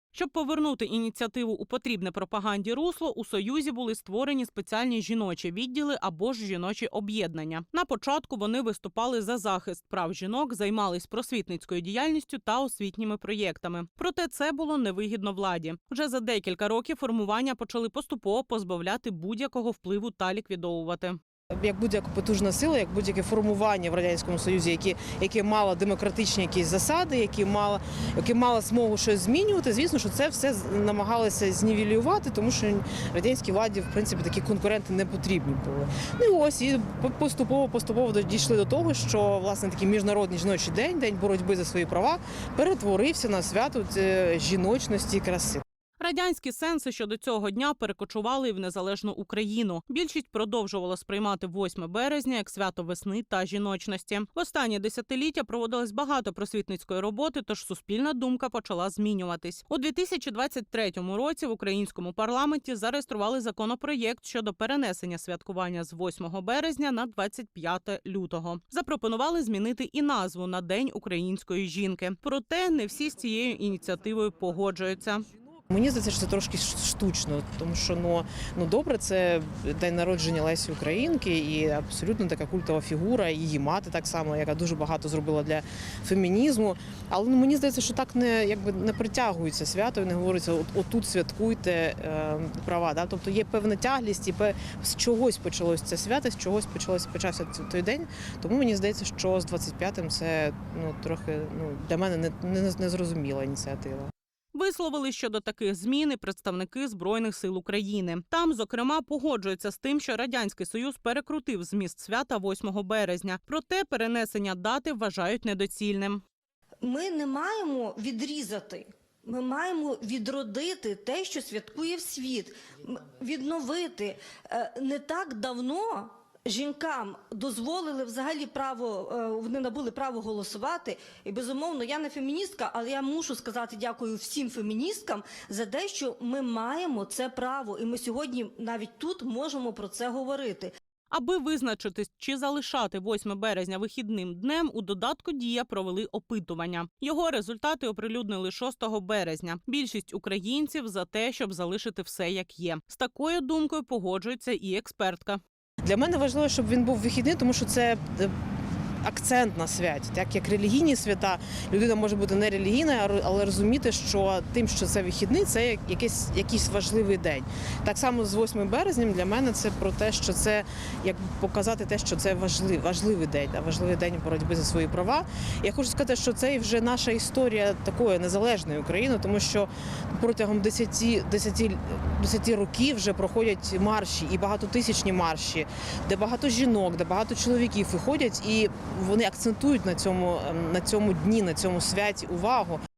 Щоб повернути ініціативу у потрібне пропаганді русло, у союзі були створені спеціальні жіночі відділи або ж жіночі об'єднання. На початку вони виступали за захист прав жінок, займались просвітницькою діяльністю та освітніми проєктами. Проте це було невигідно владі. Вже за декілька років формування почали поступово позбавляти будь-якого впливу та ліквідовувати. Як будь-яка потужна сила, як будь-яке формування в радянському союзі, яке, яке мало демократичні якісь засади, які мало, яке мало змогу щось змінювати. Звісно, що це все намагалися знівелювати, тому що радянській владі, в принципі, такі конкуренти не потрібні були. Ну і ось і по- поступово поступово дійшли до того, що власне такий міжнародний жіночий день, день боротьби за свої права, перетворився на свято е, жіночності і краси. Радянські сенси щодо цього дня перекочували в незалежну Україну. Більшість продовжувала сприймати 8 березня як свято весни та жіночності. В останні десятиліття проводилось багато просвітницької роботи, тож суспільна думка почала змінюватись. У 2023 році в українському парламенті зареєстрували законопроєкт щодо перенесення святкування з 8 березня на 25 лютого. Запропонували змінити і назву на День української жінки. Проте не всі з цією ініціативою погоджуються. Мені здається, що це трошки штучно, тому що ну, ну добре, це день народження Лесі Українки і абсолютно така культова фігура, її мати так само, яка дуже багато зробила для фемінізму. Але ну, мені здається, що так не якби не притягується свято і не говориться, от отут святкуйте е, права. Да? Тобто є певна тяглість, і з чогось почалось це свято, з чогось почалось почався той день. Тому мені здається, що з 25-м це ну трохи ну для мене не, не, не зрозуміла ініціатива. Висловили щодо таких змін і представники збройних сил України. Там, зокрема, погоджуються з тим, що радянський союз перекрутив зміст свята 8 березня. Проте перенесення дати вважають недоцільним. Ми не маємо відрізати. Ми маємо відродити те, що святкує світ, відновити Е, не так давно. Жінкам дозволили взагалі право, е, вони набули право голосувати. І безумовно, я не феміністка, але я мушу сказати дякую всім феміністкам за те, що ми маємо це право, і ми сьогодні навіть тут можемо про це говорити. Аби визначитись, чи залишати 8 березня вихідним днем, у додатку Дія провели опитування. Його результати оприлюднили 6 березня. Більшість українців за те, щоб залишити все як є. З такою думкою погоджується і експертка. Для мене важливо, щоб він був вихідний, тому що це е, акцент на святі. Так як релігійні свята, людина може бути не релігійна, але розуміти, що тим, що це вихідний, це якийсь, якийсь важливий день. Так само з 8 березня для мене це про те, що це як показати те, що це важливий, важливий день, да, важливий день боротьби за свої права. Я хочу сказати, що це вже наша історія такої незалежної України, тому що протягом 10, 10, 10 років вже проходять марші і багатотисячні марші, де багато жінок, де багато чоловіків виходять, і вони акцентують на цьому, ем, на цьому дні, на цьому святі увагу.